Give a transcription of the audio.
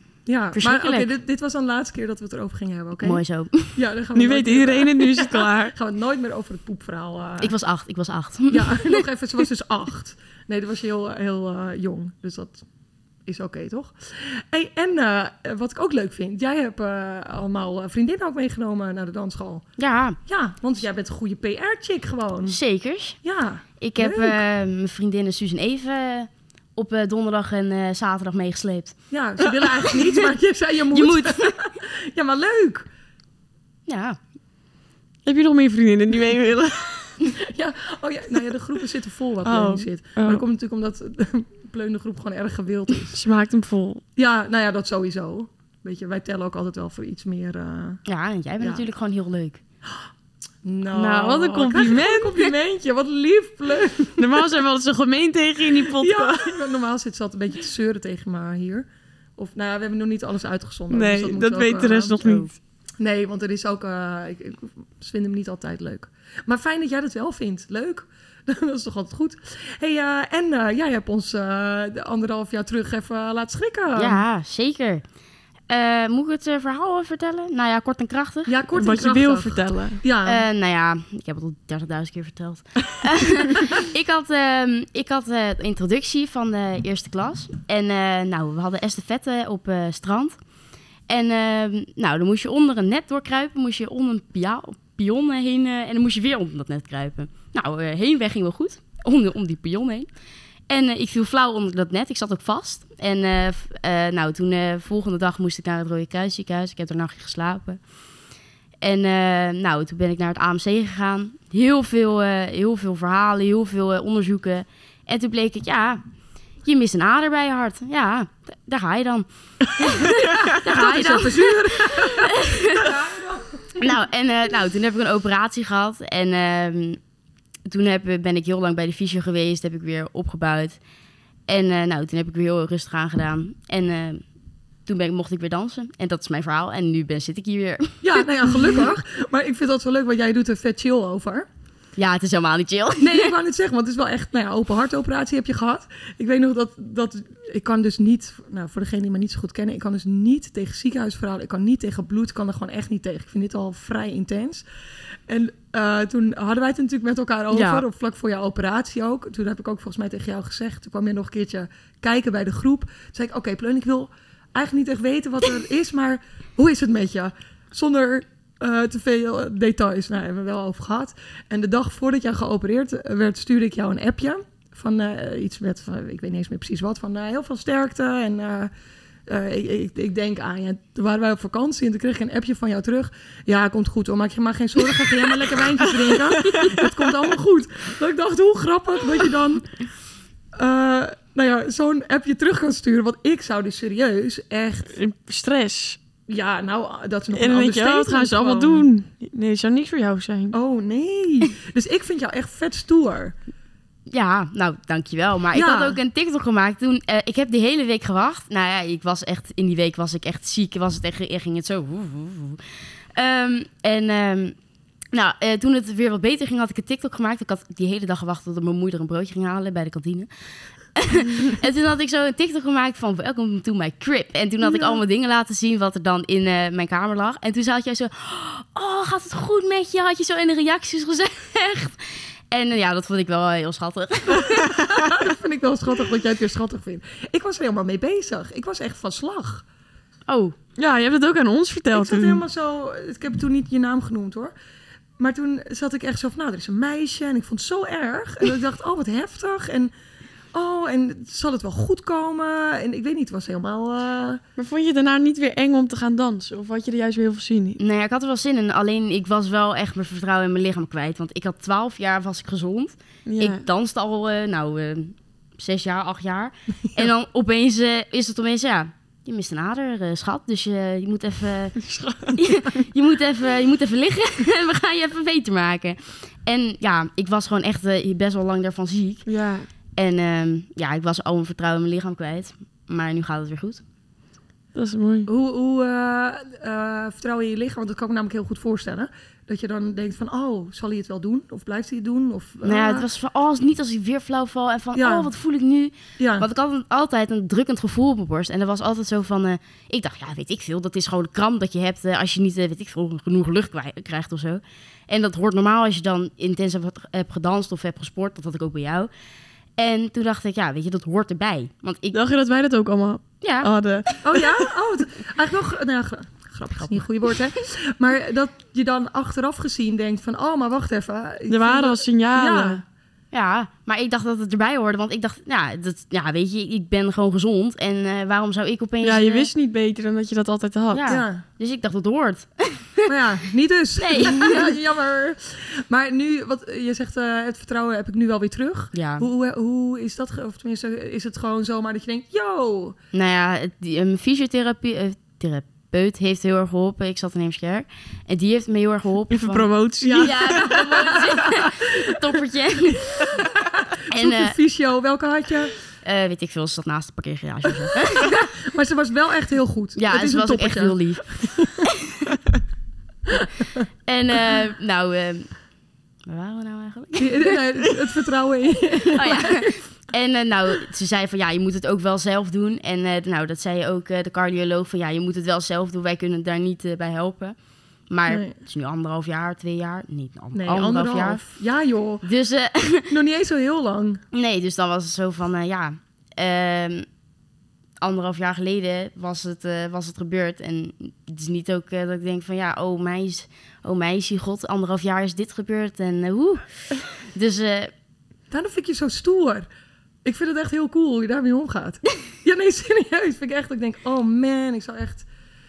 Ja, maar oké, Verschrikkelijk. dit, dit was dan de laatste keer dat we het erover gingen hebben, oké? mooi zo. Ja, dan gaan we Nu nooit weet meer- iedereen het, nu is het klaar. gaan we het nooit meer over het poepverhaal. eh. Ik was acht, ik was acht. Ja, nog even, ze was dus acht. Nee, dat was heel, heel eh, jong, dus dat is oké, toch? Hey, en eh, wat ik ook leuk vind, jij hebt eh, allemaal eh, vriendinnen ook meegenomen naar de dansschool. Ja, Ja, want jij bent een goede PR-chick gewoon. zeker. Ja, Ik heb Leuk. eh, mijn vriendinnen Suus en Eve eh, op eh, donderdag en eh, zaterdag meegesleept. Ja, ze willen eigenlijk niet, maar je zei je moet. Je moet. Ja, maar leuk. Ja. Heb je nog meer vriendinnen die mee willen? Ja, oh ja, nou ja, de groepen zitten vol waar Oh. Pleun nu zit. Maar dat komt natuurlijk omdat de Pleun de groep gewoon erg gewild is. Ze maakt hem vol. Ja, nou ja, dat sowieso. Weet je, wij tellen ook altijd wel voor iets meer... eh, ja, en jij bent Ja. natuurlijk gewoon heel leuk. Nou, Nou, wat een compliment. Een complimentje, wat lief, Pleun. Normaal zijn we altijd zo gemeen tegen je in die podcast. Ja, normaal zit ze altijd een beetje te zeuren tegen me hier. Of, nou ja, we hebben nog niet alles uitgezonden. dus nee, moet dat, ook, weet de eh, rest nog zo. niet. Nee, want er is ook. eh, ik, ik ze vinden hem niet altijd leuk. Maar fijn dat jij dat wel vindt. Leuk. dat is toch altijd goed. Hey, eh, en eh, jij hebt ons eh, de anderhalf jaar terug even eh, laten schrikken. Ja, zeker. Eh, moet ik het eh, verhaal wel vertellen? Nou ja, kort en krachtig. ja kort en Wat je wil krachtig. vertellen. Ja. Eh, nou ja, ik heb het al 30.000 keer verteld. ik had, ehm, ik had eh, de introductie van de eerste klas. En eh, nou, we hadden estafette op eh, strand. En ehm, nou, dan moest je onder een net doorkruipen. Moest je onder een pia- pion heen. eh, en dan moest je weer onder dat net kruipen. Nou, eh, heenweg ging wel goed. Om, de- om die pion heen. En eh, ik viel flauw onder dat net. Ik zat ook vast. En eh, f- eh, nou, toen eh volgende dag moest ik naar het Rode Kruis ziekenhuis. Ik heb er een nachtje geslapen. En eh, nou, toen ben ik naar het AMC gegaan. Heel veel, eh, heel veel verhalen, heel veel eh, onderzoeken. En toen bleek ik, ja, je mist een ader bij je hart. Ja, d- daar ga je dan. daar dat ga je is dan. even zuur. Nou, en eh, nou, toen heb ik een operatie gehad. En ehm, toen heb, eh, ben ik heel lang bij de fysio geweest. Heb ik weer opgebouwd. En eh, nou, toen heb ik weer heel rustig aan gedaan. En eh, toen ben ik, mocht ik weer dansen. En dat is mijn verhaal. En nu ben, zit ik hier weer. Ja, nou ja, gelukkig. Maar ik vind dat zo leuk, want jij doet er vet chill over. Ja, het is helemaal niet chill. Oh, Nee, ik wou niet zeggen, want het is wel echt, nou ja, open hartoperatie heb je gehad. Ik weet nog dat, dat ik kan dus niet, nou voor degene die me niet zo goed kennen, ik kan dus niet tegen ziekenhuisverhalen, ik kan niet tegen bloed, ik kan er gewoon echt niet tegen. Ik vind dit al vrij intens. En eh, toen hadden wij het er natuurlijk met elkaar over, Ja. op vlak voor jouw operatie ook. Toen heb ik ook volgens mij tegen jou gezegd, toen kwam je nog een keertje kijken bij de groep. Toen zei ik, oké Pleun, ik wil eigenlijk niet echt weten wat er is, maar hoe is het met je? Zonder eh, te veel eh, details. Nou, hebben we wel over gehad. En de dag voordat jij geopereerd eh, werd, stuurde ik jou een appje. Van eh, iets met, van, ik weet niet eens meer precies wat, van eh, heel veel sterkte. En eh, eh, ik, ik, ik denk aan je. Toen waren wij op vakantie en toen kreeg ik een appje van jou terug. Ja, komt goed hoor, maak je maar geen zorgen. Ga jij maar lekker wijntjes drinken. Het komt allemaal goed. Dat ik dacht, hoe grappig dat je dan... eh, nou ja, zo'n appje terug kan sturen. Want ik zou dus serieus echt... Stress. Ja, nou, dat is nog en een dan denk ander je, oh, wat gaan ze allemaal doen? Nee, het zou niks voor jou zijn. Oh nee. Dus ik vind jou echt vet stoer. Ja, nou, dankjewel. Maar ik Ja. had ook een TikTok gemaakt toen. eh, ik heb die hele week gewacht. Nou ja, ik was echt, in die week was ik echt ziek. Was het echt, ging het zo. woe, woe, woe. Ehm, en ehm, nou, eh, toen het weer wat beter ging, had ik een TikTok gemaakt. Ik had die hele dag gewacht tot mijn moeder een broodje ging halen bij de kantine. en toen had ik zo een TikTok gemaakt van welkom to my crib. En toen had ik allemaal dingen laten zien wat er dan in eh, mijn kamer lag. En toen had jij zo, oh, gaat het goed met je? Had je zo in de reacties gezegd. En eh, ja, dat vond ik wel eh, heel schattig. Dat vind ik wel schattig dat jij het weer schattig vindt. Ik was er helemaal mee bezig. Ik was echt van slag. Oh, Ja, je hebt het ook aan ons verteld ik zat toen. helemaal zo... Ik heb toen niet je naam genoemd hoor. Maar toen zat ik echt zo van, nou, er is een meisje. En ik vond het zo erg. En ik dacht, oh, wat heftig. En oh, en zal het wel goed komen? En ik weet niet, het was helemaal... eh, Maar vond je het daarna niet weer eng om te gaan dansen? Of had je er juist weer heel veel zin in? nou ja, ik had er wel zin in. Alleen ik was wel echt mijn vertrouwen in mijn lichaam kwijt. Want ik had 12 jaar was ik gezond. Ja. Ik danste al, eh, nou, eh, zes jaar, acht jaar. En dan opeens eh, is het opeens, ja, je mist een ader, eh, schat. Dus je, je moet even... je, je moet even, je moet even liggen en we gaan je even beter maken. En ja, ik was gewoon echt eh, best wel lang daarvan ziek. ja. En ehm, ja, ik was al mijn vertrouwen in mijn lichaam kwijt. Maar nu gaat het weer goed. Dat is mooi. Hoe, hoe eh, eh, vertrouw je je lichaam? Want dat kan ik me namelijk heel goed voorstellen. Dat je dan denkt van, oh, zal hij het wel doen? Of blijft hij het doen? Of, eh, Nou ja, het was van, oh, niet als ik weer flauw val. En van, Ja. oh, wat voel ik nu? ja. Want ik had een- altijd een drukkend gevoel op mijn borst. En dat was altijd zo van... eh, ik dacht, ja, weet ik veel. Dat is gewoon een kramp dat je hebt eh, als je niet, eh, weet ik veel, genoeg lucht kwij- krijgt of zo. En dat hoort normaal als je dan intens hebt, hebt gedanst of hebt gesport. Dat had ik ook bij jou. En toen dacht ik, ja, weet je, dat hoort erbij. Want ik... Dacht je dat wij dat ook allemaal Ja, hadden? Oh ja? Oh, het, eigenlijk wel... gra- Nou, ja, gra- grappig is niet een goede woord, hè? Maar dat je dan achteraf gezien denkt van... Oh, maar wacht even. ik Er waren voel- al signalen. Ja. ja, maar ik dacht dat het erbij hoorde. Want ik dacht, ja, dat, ja weet je, ik ben gewoon gezond. En eh, waarom zou ik opeens... Ja, je eh, wist niet beter dan dat je dat altijd had. Ja. Ja. dus ik dacht, dat hoort. maar ja, niet dus. Nee. Ja, jammer. Maar nu, wat je zegt, eh, het vertrouwen heb ik nu wel weer terug. Ja. Hoe, hoe is dat? ge- Of tenminste, is het gewoon zomaar dat je denkt... Yo! Nou ja, het- die, eh, mijn fysiotherapie... eh, therapeut heeft heel erg geholpen. Ik zat in Heemskerk. En die heeft me heel erg geholpen. Even van- promotie. Ja, dat was- toppertje. en Zoek een fysio, welke had je? eh, eh, weet ik veel, ze zat naast de parkeergarage. of zo. Maar ze was wel echt heel goed. Ja, het en is ze een was ook echt toppertje. heel lief. en eh, nou, eh, waar waren we nou eigenlijk? Nee, het vertrouwen in. Oh ja. En eh, nou, ze zei van ja, je moet het ook wel zelf doen. En eh, nou, dat zei ook eh, de cardioloog van ja, je moet het wel zelf doen. Wij kunnen daar niet eh, bij helpen. Maar Nee. het is nu anderhalf jaar, twee jaar. Niet ander- Nee, anderhalf, anderhalf. Ja joh, jaar. Dus eh, nog niet eens zo heel lang. Nee, dus dan was het zo van, eh, ja, ehm, anderhalf jaar geleden was het, eh, was het gebeurd. En het is niet ook eh, dat ik denk van, ja, oh meis, oh meisje, god, anderhalf jaar is dit gebeurd. En eh, hoe? Dus eh, Daarom vind ik je zo stoer. Ik vind het echt heel cool hoe je daarmee omgaat. ja, nee, serieus. Vind ik echt dat ik denk, oh man, ik zou echt